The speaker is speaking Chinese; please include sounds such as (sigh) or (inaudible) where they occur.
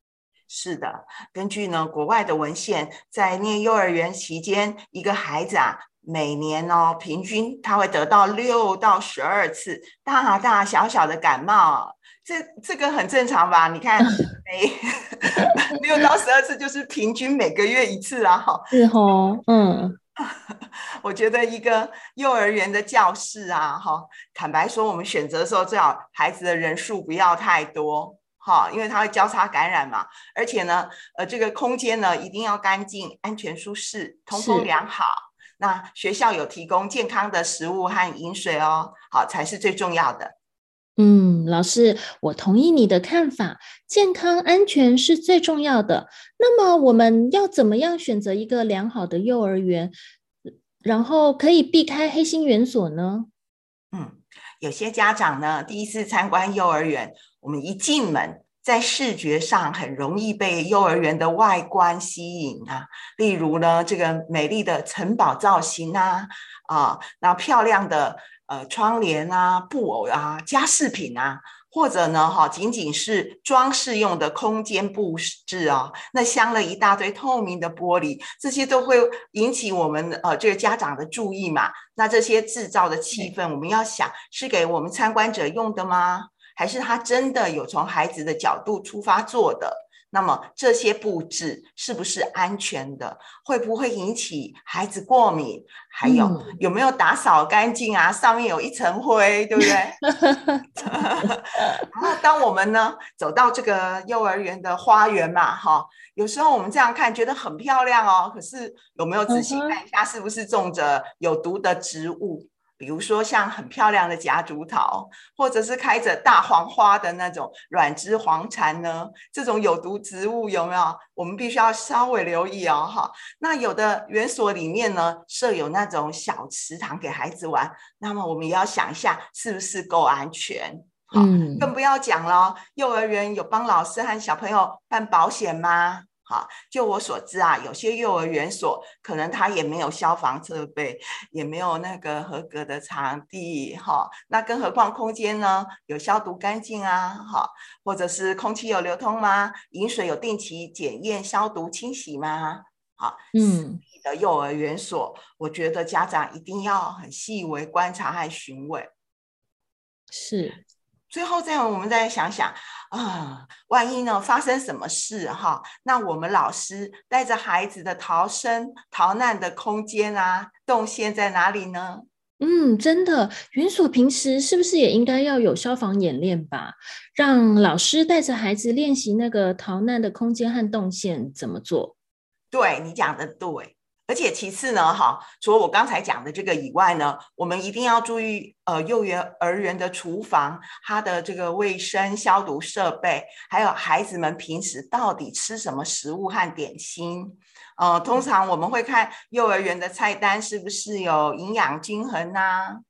是的，根据呢国外的文献，在念幼儿园期间，一个孩子啊，每年哦平均他会得到六到十二次大大小小的感冒，这这个很正常吧？你看，(laughs) 每 (laughs) 六到十二次就是平均每个月一次啊，哈，是哦，嗯。我觉得一个幼儿园的教室啊，哈，坦白说，我们选择的时候最好孩子的人数不要太多，哈，因为它会交叉感染嘛。而且呢，呃，这个空间呢一定要干净、安全、舒适、通风良好。那学校有提供健康的食物和饮水哦，好才是最重要的。嗯，老师，我同意你的看法，健康安全是最重要的。那么我们要怎么样选择一个良好的幼儿园，然后可以避开黑心园所呢？嗯，有些家长呢，第一次参观幼儿园，我们一进门，在视觉上很容易被幼儿园的外观吸引啊，例如呢，这个美丽的城堡造型啊，啊，那漂亮的。呃，窗帘啊，布偶啊，家饰品啊，或者呢，哈，仅仅是装饰用的空间布置啊，那镶了一大堆透明的玻璃，这些都会引起我们呃这个家长的注意嘛。那这些制造的气氛，我们要想是给我们参观者用的吗？还是他真的有从孩子的角度出发做的？那么这些布置是不是安全的？会不会引起孩子过敏？还有有没有打扫干净啊？上面有一层灰，对不对？(laughs) 然后当我们呢走到这个幼儿园的花园嘛，哈，有时候我们这样看觉得很漂亮哦，可是有没有仔细看一下是不是种着有毒的植物？比如说像很漂亮的夹竹桃，或者是开着大黄花的那种软枝黄蝉呢，这种有毒植物有没有？我们必须要稍微留意哦，哈。那有的园所里面呢设有那种小池塘给孩子玩，那么我们也要想一下是不是够安全？嗯，更不要讲了，幼儿园有帮老师和小朋友办保险吗？啊，就我所知啊，有些幼儿园所可能它也没有消防设备，也没有那个合格的场地，哈。那更何况空间呢？有消毒干净啊，哈，或者是空气有流通吗？饮水有定期检验、消毒、清洗吗？好，嗯，的幼儿园所，我觉得家长一定要很细微观察和询问。是，最后再我们再想想啊，万一呢发生什么事哈？那我们老师带着孩子的逃生逃难的空间啊，动线在哪里呢？嗯，真的，园所平时是不是也应该要有消防演练吧？让老师带着孩子练习那个逃难的空间和动线怎么做？对你讲的对，而且其次呢，哈，除了我刚才讲的这个以外呢，我们一定要注意，呃，幼儿园的厨房它的这个卫生消毒设备，还有孩子们平时到底吃什么食物和点心。呃，通常我们会看幼儿园的菜单是不是有营养均衡呐？